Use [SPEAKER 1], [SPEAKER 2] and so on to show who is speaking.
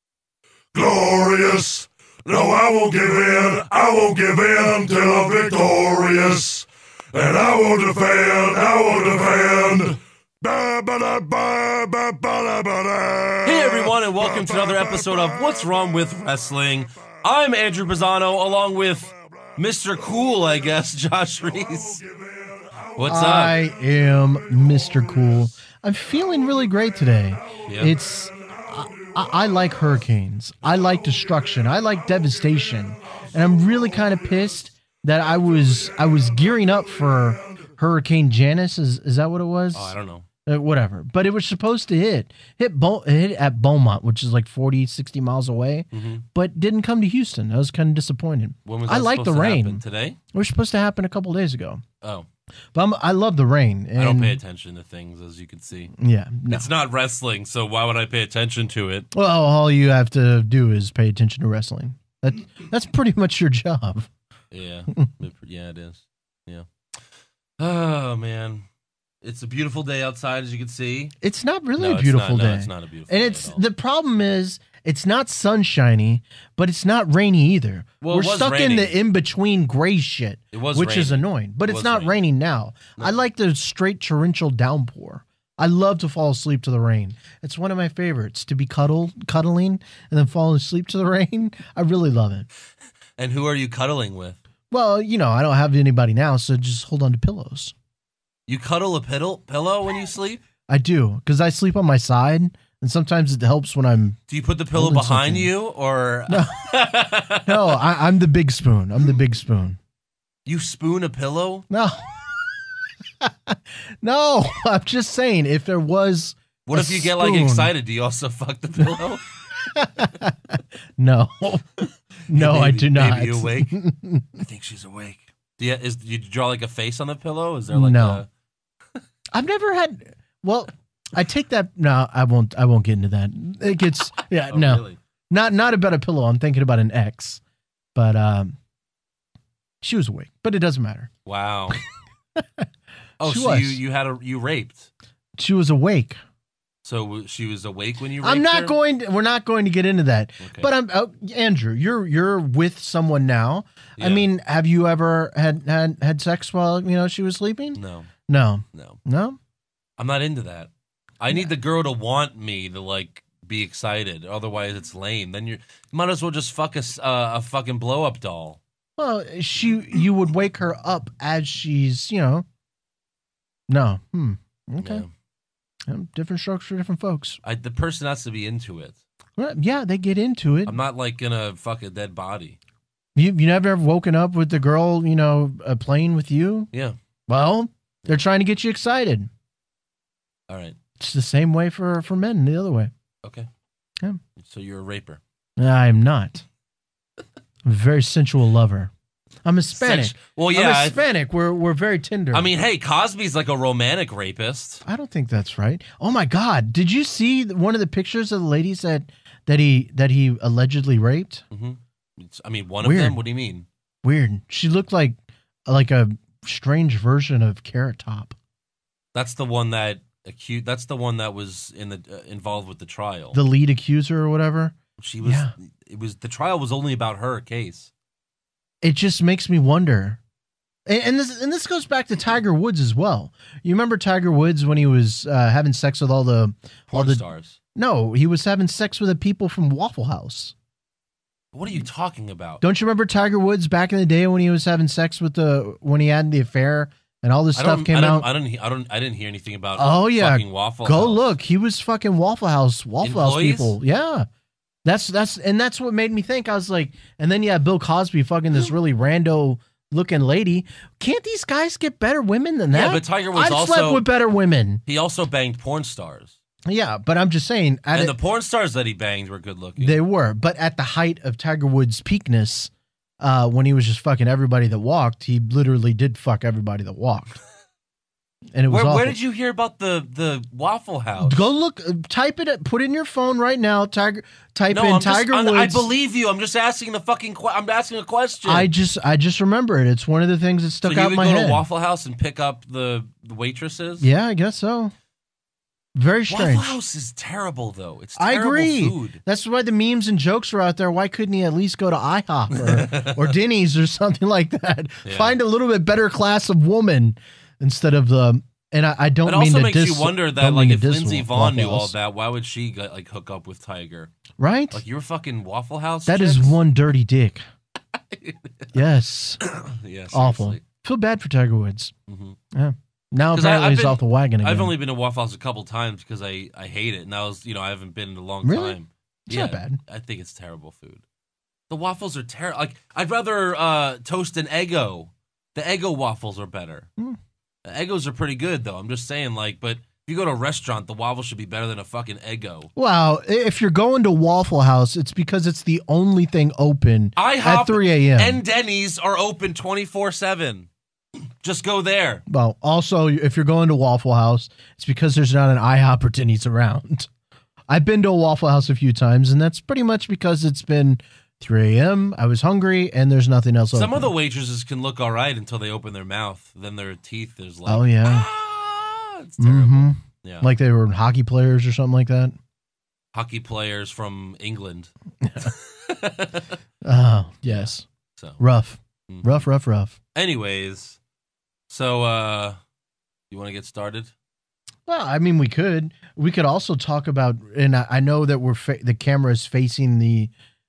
[SPEAKER 1] Glorious! No, I won't give in. I won't give in till I'm victorious. And I will defend. I will defend.
[SPEAKER 2] Hey everyone, and welcome to another episode of What's Wrong with Wrestling. I'm Andrew Pisano, along with Mr. Cool, I guess, Josh Reese. What's up?
[SPEAKER 3] I am Mr. Cool. I'm feeling really great today.
[SPEAKER 2] Yeah.
[SPEAKER 3] It's I, I like hurricanes. I like destruction. I like devastation. And I'm really kind of pissed that I was I was gearing up for Hurricane Janice. Is is that what it was?
[SPEAKER 2] Oh, I don't know.
[SPEAKER 3] Uh, whatever. But it was supposed to hit hit Bo- hit at Beaumont, which is like 40, 60 miles away,
[SPEAKER 2] Mhm.
[SPEAKER 3] but didn't come to Houston. I was kind of disappointed.
[SPEAKER 2] When was
[SPEAKER 3] I like the
[SPEAKER 2] supposed to
[SPEAKER 3] rain.
[SPEAKER 2] happen? Today?
[SPEAKER 3] It was supposed to happen a couple days ago.
[SPEAKER 2] Oh,
[SPEAKER 3] But I'm, I love the rain.
[SPEAKER 2] I don't pay attention to things, as you can see.
[SPEAKER 3] Yeah, no.
[SPEAKER 2] It's not wrestling, so why would I pay attention to it?
[SPEAKER 3] Well, all you have to do is pay attention to wrestling. That that's pretty much your job.
[SPEAKER 2] Yeah, It- yeah, it is. Yeah. Oh man, it's a beautiful day outside, as you can see.
[SPEAKER 3] It's not really
[SPEAKER 2] No,
[SPEAKER 3] a beautiful
[SPEAKER 2] not,
[SPEAKER 3] day.
[SPEAKER 2] No, it's not a beautiful.
[SPEAKER 3] and
[SPEAKER 2] day
[SPEAKER 3] it's the problem is it's not sunshiny, but it's not rainy either.
[SPEAKER 2] Well,
[SPEAKER 3] We're stuck in the in between gray shit,
[SPEAKER 2] It was
[SPEAKER 3] which is annoying. But
[SPEAKER 2] It
[SPEAKER 3] it's not
[SPEAKER 2] raining.
[SPEAKER 3] raining now. I like the straight torrential downpour. I love to fall asleep to the rain. It's one of my favorites to be cuddled, cuddling, and then falling asleep to the rain. I really love it.
[SPEAKER 2] And who are you cuddling with?
[SPEAKER 3] Well, you know, I don't have anybody now, so just hold on to pillows.
[SPEAKER 2] You cuddle a pillow pillow when you sleep?
[SPEAKER 3] I do because I sleep on my side, and sometimes it helps when I'm.
[SPEAKER 2] Do you put the pillow behind
[SPEAKER 3] something.
[SPEAKER 2] you, or
[SPEAKER 3] No. No, I, I'm the big spoon. I'm the big spoon.
[SPEAKER 2] you spoon a pillow?
[SPEAKER 3] No, no. I'm just saying, if there was
[SPEAKER 2] What if you get like excited? Do you also fuck the pillow?
[SPEAKER 3] no, no, I do not.
[SPEAKER 2] Maybe you awake. I think she's awake. Do you, is, do you draw like a face on the pillow? Is there like
[SPEAKER 3] No.
[SPEAKER 2] a
[SPEAKER 3] I've never had. Well, I take that. No, I won't. I won't get into that. It gets. Yeah,
[SPEAKER 2] oh,
[SPEAKER 3] no,
[SPEAKER 2] really?
[SPEAKER 3] not not about a pillow. I'm thinking about an ex, but um, she was awake. But it doesn't matter.
[SPEAKER 2] Wow. oh,
[SPEAKER 3] She
[SPEAKER 2] so
[SPEAKER 3] was.
[SPEAKER 2] you you had a you raped.
[SPEAKER 3] She was awake.
[SPEAKER 2] So she was awake when you raped
[SPEAKER 3] I'm not
[SPEAKER 2] her?
[SPEAKER 3] going. To, we're not going to get into that.
[SPEAKER 2] Okay.
[SPEAKER 3] But I'm oh, Andrew. You're you're with someone now. I mean, have you ever had had had sex while you know she was sleeping?
[SPEAKER 2] no,
[SPEAKER 3] No,
[SPEAKER 2] no.
[SPEAKER 3] no.
[SPEAKER 2] I'm not into that. I need the girl to want me to like be excited. Otherwise, it's lame. Then you're, might as well just fuck a, s- uh, a fucking blow up doll.
[SPEAKER 3] Well, she you would wake her up as she's you know. No. Hmm. Okay.
[SPEAKER 2] Yeah.
[SPEAKER 3] Yeah, different strokes for different folks.
[SPEAKER 2] I, the person has to be into it.
[SPEAKER 3] Well, yeah, they get into it.
[SPEAKER 2] I'm not like gonna fuck a dead body.
[SPEAKER 3] You you never have woken up with the girl you know uh, playing with you.
[SPEAKER 2] Yeah.
[SPEAKER 3] Well, they're trying to get you excited.
[SPEAKER 2] All right.
[SPEAKER 3] It's the same way for for men. The other way.
[SPEAKER 2] Okay.
[SPEAKER 3] Yeah.
[SPEAKER 2] So you're a raper.
[SPEAKER 3] I'm not. I'm a very sensual lover. I'm Hispanic.
[SPEAKER 2] Well,
[SPEAKER 3] I'm
[SPEAKER 2] yeah. I,
[SPEAKER 3] Hispanic. We're we're very tender.
[SPEAKER 2] I mean, hey, Cosby's like a romantic rapist.
[SPEAKER 3] I don't think that's right. Oh my God! Did you see one of the pictures of the ladies that that he that he allegedly raped?
[SPEAKER 2] Mm-hmm. I mean, one of them. What do you mean?
[SPEAKER 3] Weird. She looked like like a strange version of Carrot Top.
[SPEAKER 2] That's the one that acute. That's the one that was in the uh, involved with the trial.
[SPEAKER 3] The lead accuser or whatever.
[SPEAKER 2] she was.
[SPEAKER 3] Yeah.
[SPEAKER 2] It was the trial was only about her case.
[SPEAKER 3] It just makes me wonder. And, and this and this goes back to Tiger Woods as well. You remember Tiger Woods when he was uh, having sex with all the all the
[SPEAKER 2] stars.
[SPEAKER 3] no, he was having sex with the people from Waffle House.
[SPEAKER 2] What are you talking about?
[SPEAKER 3] Don't you remember Tiger Woods back in the day when he was having sex with the when he had the affair and all this stuff came
[SPEAKER 2] I
[SPEAKER 3] out?
[SPEAKER 2] I don't. I don't. I didn't hear anything about.
[SPEAKER 3] Oh, yeah.
[SPEAKER 2] fucking Waffle.
[SPEAKER 3] Go
[SPEAKER 2] House.
[SPEAKER 3] look, he was fucking Waffle House, Waffle House people. Yeah. That's that's and that's what made me think. I was like, and then yeah, Bill Cosby fucking this hmm. really rando looking lady. Can't these guys get better women than that?
[SPEAKER 2] Yeah, but Tiger Woods
[SPEAKER 3] I've
[SPEAKER 2] also.
[SPEAKER 3] slept with better women.
[SPEAKER 2] he also banged porn stars,
[SPEAKER 3] Yeah, but I'm just saying, at
[SPEAKER 2] and
[SPEAKER 3] it-
[SPEAKER 2] the porn stars that he banged were good looking.
[SPEAKER 3] they were. But at the height of Tiger Woods' peakness, uh, when he was just fucking everybody that walked, he literally did fuck everybody that walked. and it was
[SPEAKER 2] Where, where did you hear about the the Waffle House?
[SPEAKER 3] Go look, uh, type it, put it in your phone right now. Tiger, type
[SPEAKER 2] no,
[SPEAKER 3] in
[SPEAKER 2] I'm
[SPEAKER 3] Tiger
[SPEAKER 2] I'm-
[SPEAKER 3] Woods.
[SPEAKER 2] I believe you. I'm just asking the fucking. Que- I'm asking a question.
[SPEAKER 3] I just, I just remember it. It's one of the things that stuck
[SPEAKER 2] you
[SPEAKER 3] out
[SPEAKER 2] would
[SPEAKER 3] in my
[SPEAKER 2] go
[SPEAKER 3] head.
[SPEAKER 2] to Waffle House and pick up the, the waitresses.
[SPEAKER 3] yeah, I guess so. Very strange. Waffle.
[SPEAKER 2] House is terrible though. It's
[SPEAKER 3] I
[SPEAKER 2] terrible
[SPEAKER 3] agree.
[SPEAKER 2] Food.
[SPEAKER 3] That's why the memes and jokes are out there. Why couldn't he at least go to IHOP or, or Denny's or something like that?
[SPEAKER 2] Yeah.
[SPEAKER 3] Find a little bit better class of woman instead of the. And I, I don't
[SPEAKER 2] It
[SPEAKER 3] mean
[SPEAKER 2] also
[SPEAKER 3] to
[SPEAKER 2] makes
[SPEAKER 3] diss,
[SPEAKER 2] you wonder that like if
[SPEAKER 3] diss
[SPEAKER 2] Vaughn knew all that, why would she like hook up with Tiger?
[SPEAKER 3] right?
[SPEAKER 2] Like you're fucking Waffle House.
[SPEAKER 3] That is
[SPEAKER 2] chicks?
[SPEAKER 3] one dirty dick. yes,
[SPEAKER 2] yeah,
[SPEAKER 3] awful. Feel bad for Tiger Woods.
[SPEAKER 2] Mhm.
[SPEAKER 3] Yeah. Now
[SPEAKER 2] I-
[SPEAKER 3] apparently
[SPEAKER 2] I've
[SPEAKER 3] he's
[SPEAKER 2] been-
[SPEAKER 3] off the wagon again.
[SPEAKER 2] I've only been to Waffle House a couple times because I I hate it, and that was you know I haven't been in a long
[SPEAKER 3] Really?
[SPEAKER 2] time.
[SPEAKER 3] It's
[SPEAKER 2] yeah,
[SPEAKER 3] not bad.
[SPEAKER 2] I think it's terrible food. The waffles are terrible. Like I'd rather uh, toast an Eggo. The Eggo waffles are better.
[SPEAKER 3] Hmm.
[SPEAKER 2] The Eggos are pretty good though. I'm just saying, like, but if you go to a restaurant, the waffle should be better than a fucking Eggo.
[SPEAKER 3] Wow, if you're going to Waffle House, it's because it's the only thing open at
[SPEAKER 2] IHOP
[SPEAKER 3] 3 a.m.
[SPEAKER 2] and Denny's are open 24 seven. Just go there.
[SPEAKER 3] Well, also, if you're going to Waffle House, it's because there's not an IHOP or Denny's around. I've been to a Waffle House a few times, and that's pretty much because it's been 3 a.m. I was hungry, and there's nothing else.
[SPEAKER 2] Some
[SPEAKER 3] open.
[SPEAKER 2] of the waitresses can look all right until they open their mouth. Then their teeth is like,
[SPEAKER 3] Oh, yeah.
[SPEAKER 2] "Ah!" it's terrible.
[SPEAKER 3] hmm
[SPEAKER 2] Yeah,
[SPEAKER 3] like they were hockey players or something like that.
[SPEAKER 2] hockey players from England.
[SPEAKER 3] Oh, yes,
[SPEAKER 2] so,
[SPEAKER 3] rough,
[SPEAKER 2] mhm.
[SPEAKER 3] rough, rough, rough.
[SPEAKER 2] anyways, so uh, you want to get started?
[SPEAKER 3] Well, I mean, we could. We could also talk about, and I, I know that we're fa- the camera is facing the